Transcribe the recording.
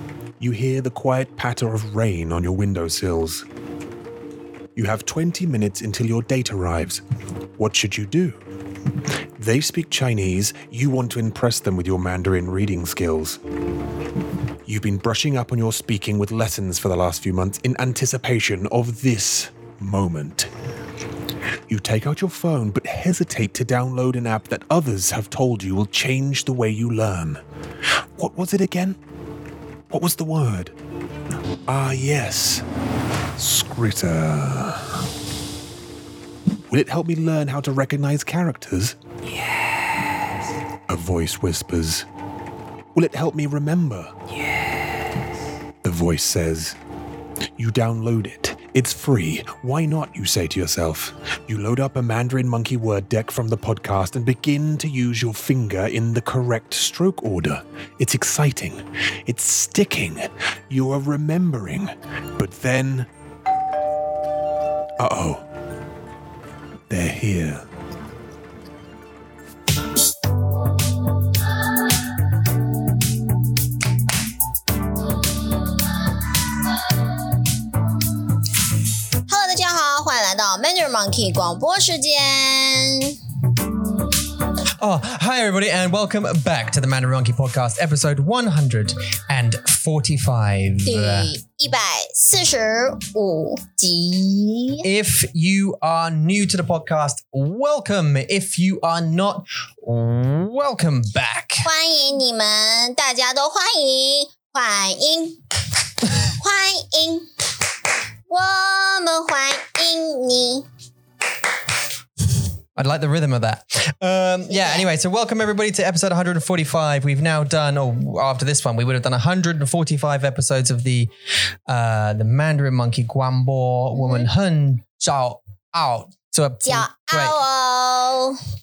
You hear the quiet patter of rain on your windowsills. You have 20 minutes until your date arrives. What should you do? They speak Chinese. You want to impress them with your Mandarin reading skills. You've been brushing up on your speaking with lessons for the last few months in anticipation of this moment. You take out your phone but hesitate to download an app that others have told you will change the way you learn. What was it again? What was the word? Ah, yes. Scritter. Will it help me learn how to recognize characters? Yes. A voice whispers. Will it help me remember? Yes. The voice says. You download it. It's free. Why not, you say to yourself? You load up a Mandarin Monkey word deck from the podcast and begin to use your finger in the correct stroke order. It's exciting. It's sticking. You are remembering. But then. Uh oh. They're here. Hello，大家好，欢迎来到 Manager Monkey 广播时间。 Oh, hi everybody, and welcome back to the Mandarin Monkey Podcast, episode one hundred and forty-five. 第一百四十五集， If you are new to the podcast, welcome. If you are not, welcome back. 欢迎你们，大家都欢迎，欢 迎，欢迎，我们欢迎你。 I'd like the rhythm of that. Um, yeah, Yeah. anyway, so welcome everybody to episode 145. We've now done, or after this one, we would have done 145 episodes of the uh, the Mandarin Monkey Guanbo woman Hun Zhao Ao. So, 骄 Right. 傲哦，